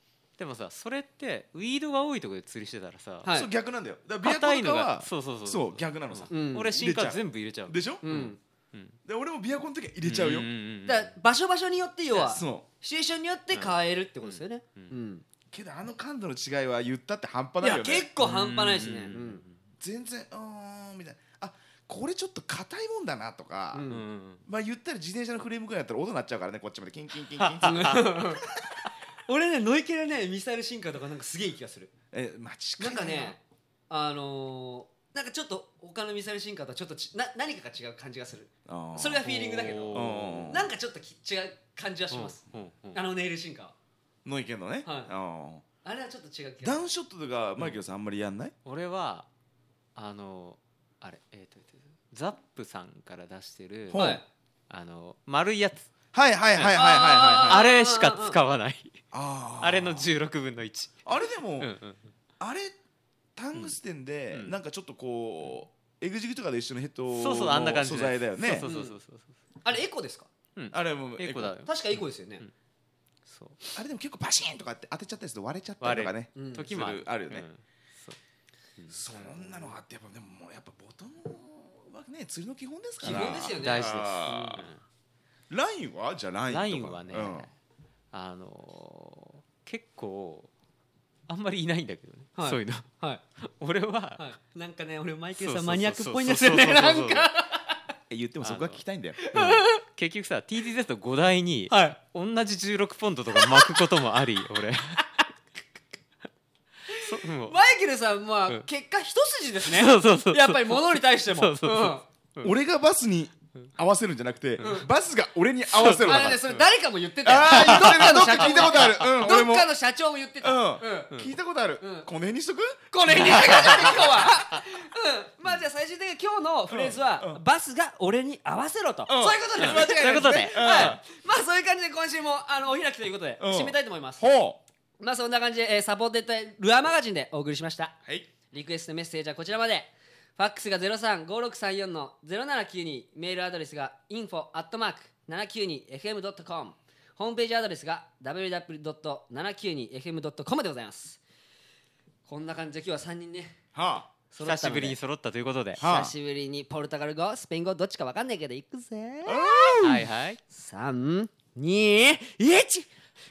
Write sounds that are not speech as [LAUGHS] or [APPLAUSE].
でもさそれってウィードが多いところで釣りしてたらさはいそう逆なんだよだから琵琶硬い湖とのかがはそうそうそうそう逆なのさうん俺進化全部入れちゃうでしょうんで俺も琵琶湖の時は入れちゃうよんんんだから場所場所によって要はシそうチュエーションによって変えるってことですよねうんうんけどあの感度の違いは言ったって半端いないよやね結構半端ないですねううんん全然うーんみたいなあこれちょっと硬いもんだなとか、うんうんうんまあ言ったら自転車のフレームぐらいだったら音鳴っちゃうからねこっちまでキンキンキンキン [LAUGHS] 俺ねノイケラねミサイル進化とかなんかすげえいい気がするえまあ近いなんかねあのーなんかちょっと他のミサイル進化とはちょっとちな何かが違う感じがするあーそれがフィーリングだけどうんうんなんかちょっとき違う感じはしますうんうんあのネイル進化はノイケンのね、はいああれはちょっと違うー気がダすウるンショットとかマイケルさんあんまりやんない、俺はあのあれえっとえーとザップさんから出してるほうはいあの丸いやつはいはいはいはいはいあーはいあれしか使わないあーあれの16分の1あれでも、うんうんあれタングステンで、うんなんかちょっとこう、エグジグとかで一緒のヘッドそうそうあんなの感じ素です材だよねそうそうそうそうそうあれエコですかあれもうエコだよ確かエコですよね、んそうあれでも結構バシーンとかって当てちゃったりすると割れちゃったりとかね割れうん時もするあるよねうんそうそんなのがあってやっぱでももうやっぱボトムはね釣りの基本ですか基ら本ですよね大事あでーすラインはじゃあラインとかラインはね、うんあのー結構あんまりいないんだけどね、はいそういうのはい俺は、はい、なんかね俺マイケルそうさそんうマニアックっぽいんですよねそうそうそなうそんうかえ言ってもそこが聞きたいんだよ結局さ TTZ の5台に、はい同じ16ポンドとか巻くこともあり俺そもうマイケルさんまあ、うん結果一筋ですねそうそうそうやっぱり物に対してもそうそうそううん俺がバスに合わせるんじゃなくてバスが俺に合わせうんるのあかれねらそれ誰かも言ってたよあどっかあのどっ社か聞長いたことあるうん俺どもっかの社長も言ってた、うんうん聞いたことあるうんこの辺にしとくこれにかかって今日はうんまあじゃあ最終的に今日のフレーズは、うんうんバスが俺に合わせろと、うそんういうことです間違いないです、ね、そういうことではい、まあそういう感じで今週もあのお開きということで、うん締めたいと思いますほうまあそんな感じで、えーサポーテッドバイルアーマガジンでお送りしましたはいリクエストメッセージはこちらまでファックスが035634の0792メールアドレスが info アットマーク 792fm.com ホームページアドレスが www.792fm.com でございますこんな感じで今日は3人ねは揃久ったしのぶでりに揃ったということで、はあ久しぶりにポルトガル語スペイン語どっちかわかんないけど行くぜはいはい321あ